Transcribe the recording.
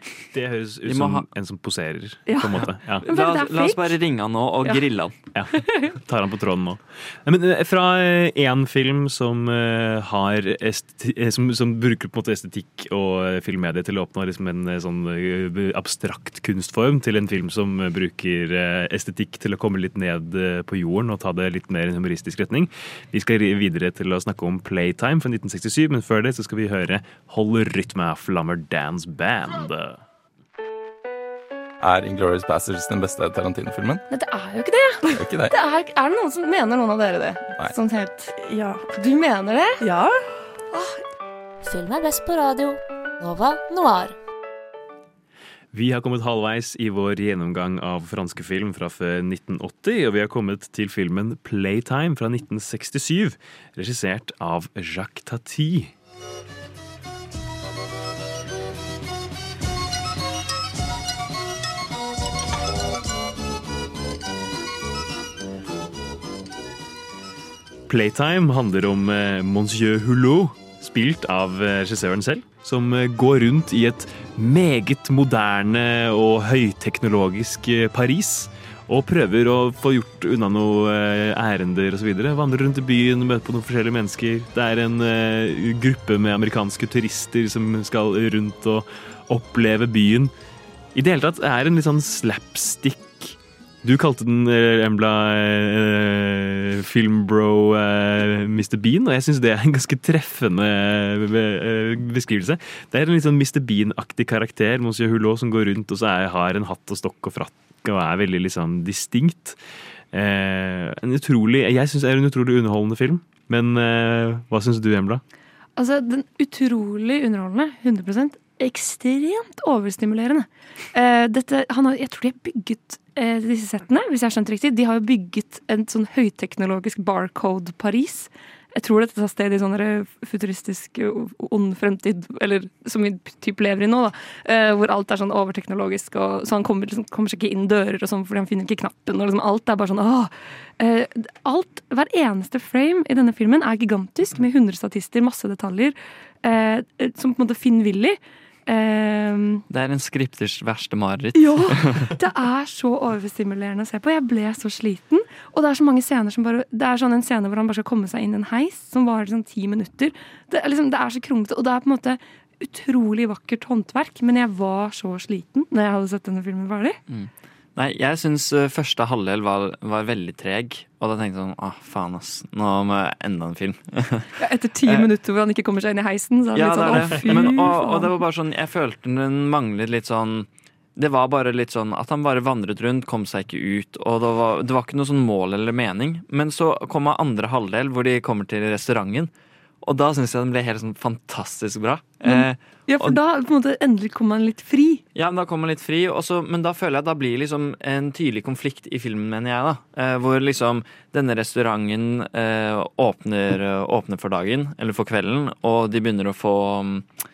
Det høres ut som ha- en som poserer, Ja. på en måte. Ja. La, la oss bare ringe han nå og Ja. grille han. Ja, tar han på tråden nå. Men eh, fra én film som, eh, har esti eh, som, som bruker på en måte estetikk og eh, filmmedie til å oppnå liksom en eh, sånn eh, abstrakt kunstform, til en film som eh, bruker eh, estetikk til å komme litt ned eh, på jorden og ta det litt mer i en humoristisk retning. Vi skal videre til å snakke om Playtime fra 1967, men før det så skal vi høre Hold rytme av Flammer Dance Band. Er Inglourious Basterds den beste Tarantino-filmen? Nei, det er jo ikke det! Det er ikke det. det er, er det noen som mener noen av dere det? Nei. Sånn helt Ja. Du mener det? ja. Film er best på radio. Nova Noir. Vi har kommet halvveis i vår gjennomgang av franske film fra før 1980, og vi har kommet til filmen Playtime fra 1967, regissert av Jacques Tati. Playtime handler om eh, Monsieur Hulot, spilt av eh, regissøren selv, som eh, går rundt i et meget moderne og høyteknologisk Paris. Og prøver å få gjort unna noen ærender osv. Vandrer rundt i byen, møter på noen forskjellige mennesker. Det er en gruppe med amerikanske turister som skal rundt og oppleve byen. I det hele tatt er det en litt sånn slapstick du kalte den eh, Embla eh, filmbro eh, Mr. Bean, og jeg syns det er en ganske treffende eh, beskrivelse. Det er en litt sånn Mr. Bean-aktig karakter, Monsieur Hulot, som går rundt og så er, har en hatt og stokk og frakk og er veldig liksom distinkt. Eh, en utrolig, jeg syns det er en utrolig underholdende film, men eh, hva syns du, Embla? Altså, den utrolig underholdende. 100% Ekstremt overstimulerende. Eh, dette, har, jeg tror de har bygget eh, disse settene, hvis jeg har skjønt riktig. De har jo bygget en sånn høyteknologisk barcode Paris. Jeg tror dette tar sted i sånn der futuristisk eh, ond fremtid, eller som vi typ lever i nå, da. Eh, hvor alt er sånn overteknologisk, og, så han kommer, liksom, kommer seg ikke inn dører og sånn fordi han finner ikke knappen. og liksom Alt er bare sånn åh. Eh, alt, Hver eneste frame i denne filmen er gigantisk, med 100 statister, masse detaljer, eh, som på en måte finner-Willy. Eh, Det er en skripters verste mareritt. ja! Det er så overstimulerende å se på. Jeg ble så sliten. Og det er så mange scener som bare Det er sånn en scene hvor han bare skal komme seg inn i en heis, som varer sånn ti minutter. Det er, liksom, det er så kronglete, og det er på en måte utrolig vakkert håndverk. Men jeg var så sliten når jeg hadde sett denne filmen ferdig. Nei, jeg syns eh, første halvdel var, var veldig treg. Og da tenkte jeg sånn Åh, faen, ass. Nå må jeg enda en film. Ja, etter ti Eh, minutter hvor han ikke kommer seg inn i heisen, så er det Ja, litt det sånn å, fy Men, og, og det var bare sånn Jeg følte den manglet litt sånn Det var bare litt sånn at han bare vandret rundt, kom seg ikke ut. Og det var, det var ikke noe sånn mål eller mening. Men så kommer andre halvdel, hvor de kommer til restauranten. Og da syns jeg den ble helt sånn fantastisk bra. Eh, Ja, for og- da på en måte endelig kom man litt fri. ja, men da kommer man litt fri, også, men da føler jeg at da blir liksom en tydelig konflikt i filmen, mener jeg. da. Eh, hvor liksom denne restauranten eh, åpner, åpner for dagen, eller for kvelden, og de begynner å få